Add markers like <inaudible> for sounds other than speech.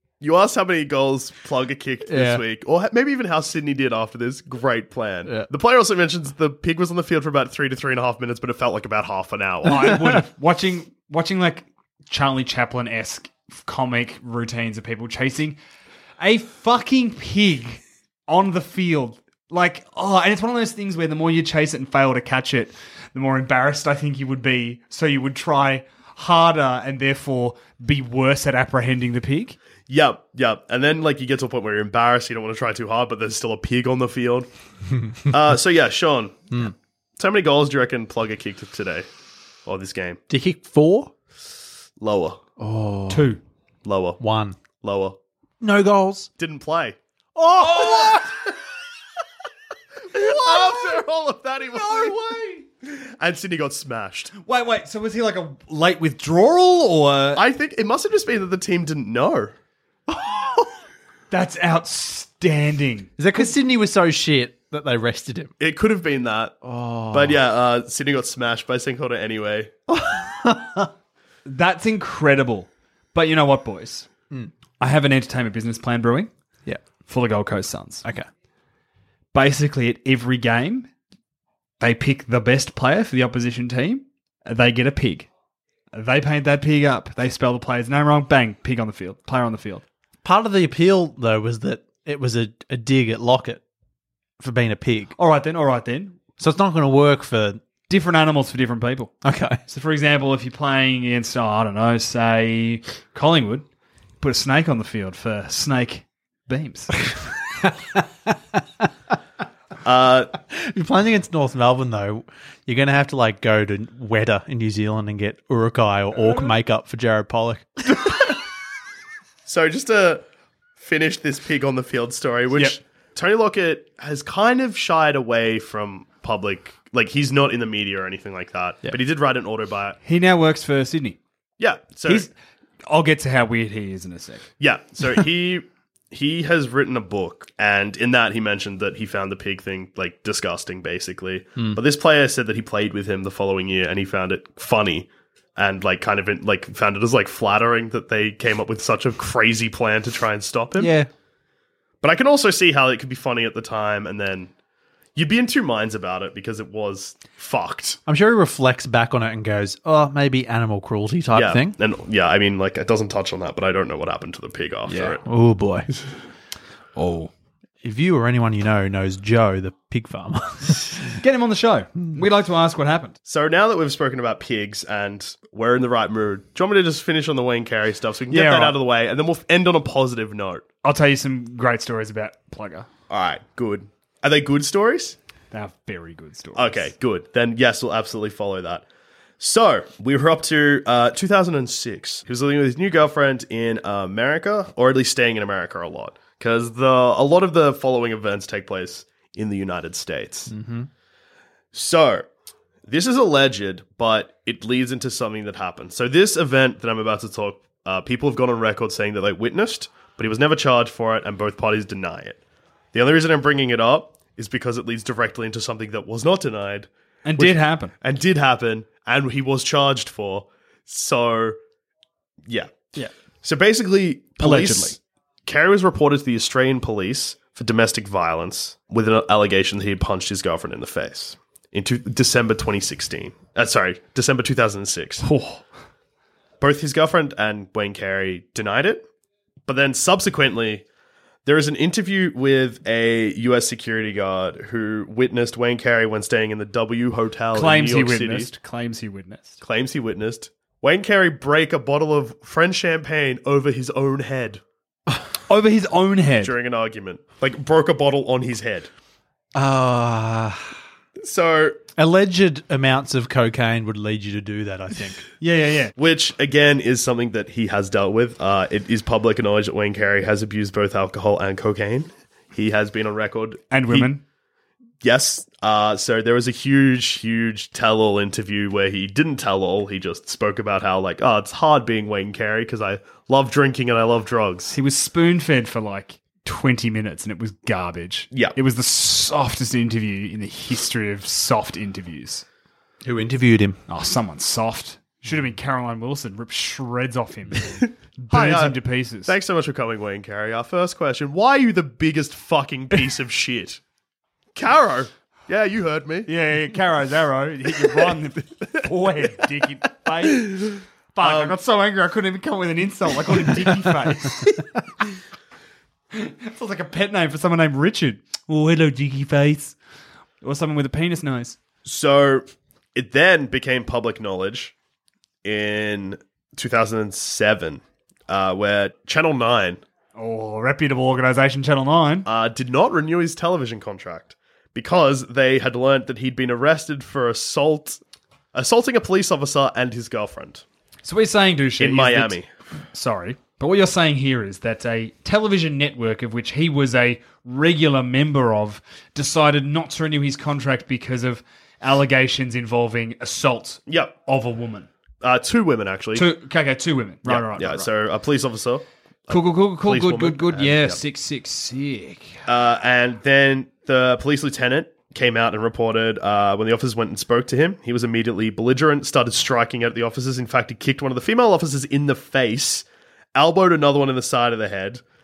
you asked how many goals Plugger kicked Yeah. this week, or ha- maybe even how Sydney did after this. Great plan. The player also mentions the pig was on the field for about three to three and a half minutes, but it felt like about half an hour. I would have watching watching like Charlie Chaplin esque comic routines of people chasing a fucking pig on the field. Like oh, and it's one of those things where the more you chase it and fail to catch it, the more embarrassed I think you would be. So you would try harder and therefore be worse at apprehending the pig. yep, yep. And then like you get to a point where you're embarrassed, you don't want to try too hard, but there's still a pig on the field. uh, so yeah, Sean, so how many goals do you reckon Plugger kicked today or this game? Did he kick four? Lower, Two. lower, One. lower. No goals. Didn't play. Oh, After all of that, he was no way. And Sydney got smashed. Wait, wait. So was he like a late withdrawal or? I think it must have just been that the team didn't know. That's outstanding. Is that because Sydney was so shit that they rested him? It could have been that. But yeah, uh, Sydney got smashed by St Kilda anyway. That's incredible. But you know what, boys? I have an entertainment business plan brewing Yeah. for the Gold Coast Suns. Okay. Basically, at every game, they pick the best player for the opposition team. They get a pig. They paint that pig up. They spell the player's name wrong. Bang, pig on the field. Player on the field. Part of the appeal, though, was that it was a, a dig at Lockett for being a pig. All right, then. All right, then. So it's not going to work for. Different animals for different people. Okay. <laughs> So, for example, if you're playing against, oh, I don't know, say Collingwood, put a snake on the field for snake beams. Uh, If you're playing against North Melbourne, though, you're going to have to like go to Weta in New Zealand and get Urukai or Orc makeup for Jared Pollock. so just to finish this pig on the field story, which Yep. Tony Lockett has kind of shied away from public. Like he's not in the media or anything like that. But he did write an autobi. he now works for Sydney. Yeah. So He's. I'll get to how weird he is in a sec. Yeah. <laughs> So he he has written a book, and in that he mentioned that he found the pig thing like disgusting, basically. Hmm. But this player said that he played with him the following year, and he found it funny, and like kind of in, like found it as like flattering that they came up with such a crazy plan to try and stop him. Yeah. But I can also see how it could be funny at the time, and then. You'd be in two minds about it because it was fucked. I'm sure he reflects back on it and goes, oh, maybe animal cruelty type yeah. thing. And yeah, I mean, like, it doesn't touch on that, but I don't know what happened to the pig after it. Oh, boy. oh. If you or anyone you know knows Joe, the pig farmer. <laughs> Get him on the show. We'd like to ask what happened. So now that we've spoken about pigs and we're in the right mood, do you want me to just finish on the Wayne Carey stuff so we can Yeah, get that right. out of the way and then we'll f- end on a positive note? I'll tell you some great stories about Plugger. All right, good. Are they good stories? They are very good stories. Okay, good. Then yes, we'll absolutely follow that. So we were up to uh, 2006. He was living with his new girlfriend in America, or at least staying in America a lot, because the a lot of the following events take place in the United States. So this is alleged, but it leads into something that happened. So this event that I'm about to talk, uh, people have gone on record saying that they witnessed, but he was never charged for it, and both parties deny it. The only reason I'm bringing it up is because it leads directly into something that was not denied And did happen. and did happen, and he was charged for. So, yeah. Yeah. So basically, police, Allegedly. Carey was reported to the Australian police for domestic violence with an allegation that he had punched his girlfriend in the face in two- December 2016. Uh, sorry, December 2006. Both his girlfriend and Wayne Carey denied it, but then subsequently, there is an interview with a U.S. security guard who witnessed Wayne Carey when staying in the W Hotel Claims in he New York City witnessed. Claims he witnessed. claims he witnessed Wayne Carey break a bottle of French champagne over his own head Over his own head. during an argument. Like broke a bottle on his head. Uh, So, alleged amounts of cocaine would lead you to do that, I think. Yeah, yeah, yeah. which again is something that he has dealt with. Uh, it is public knowledge that Wayne Carey has abused both alcohol and cocaine. He has been on record. And He- women. yes. Uh, so there was a huge, huge tell-all interview where he didn't tell all. He just spoke about how like, oh, it's hard being Wayne Carey because I love drinking and I love drugs. He was spoon fed for like 20 minutes and it was garbage. Yeah. It was the softest interview in the history of soft interviews. <laughs> Who interviewed him? Oh, someone soft. Should have been Caroline Wilson. Ripped shreds off <laughs> him. Hi, Burns uh, him to pieces. Thanks so much for coming, Wayne Carey. Our first question Why are you the biggest fucking piece of <laughs> shit? Caro. Yeah, you heard me. Yeah, yeah, Caro's arrow. It hit you right in the forehead, dicky face. Fuck, I got so angry I couldn't even come up with an insult. I called him <laughs> dicky face. Sounds like a pet name for someone named Richard. Oh, hello, dicky face. Or someone with a penis nose. So it then became public knowledge in 2007, uh, where Channel 9 Oh, reputable organisation, Channel 9. uh, did not renew his television contract because they had learned that he'd been arrested for assault, assaulting a police officer and his girlfriend So we're saying, Dushi, in Miami. sorry, but what you're saying here is that a television network of which he was a regular member of decided not to renew his contract because of allegations involving assault Yep. of a woman. Uh, two women, actually. Two, okay, okay, two women. Right, right, right. Yeah, right. so a police officer. cool, cool, cool, cool. police Good, woman uh, good, good. and- Yeah, yep. six, six, sick. Uh, and then the police lieutenant came out and reported uh, when the officers went and spoke to him, he was immediately belligerent, started striking at the officers. In fact, he kicked one of the female officers in the face, elbowed another one in the side of the head.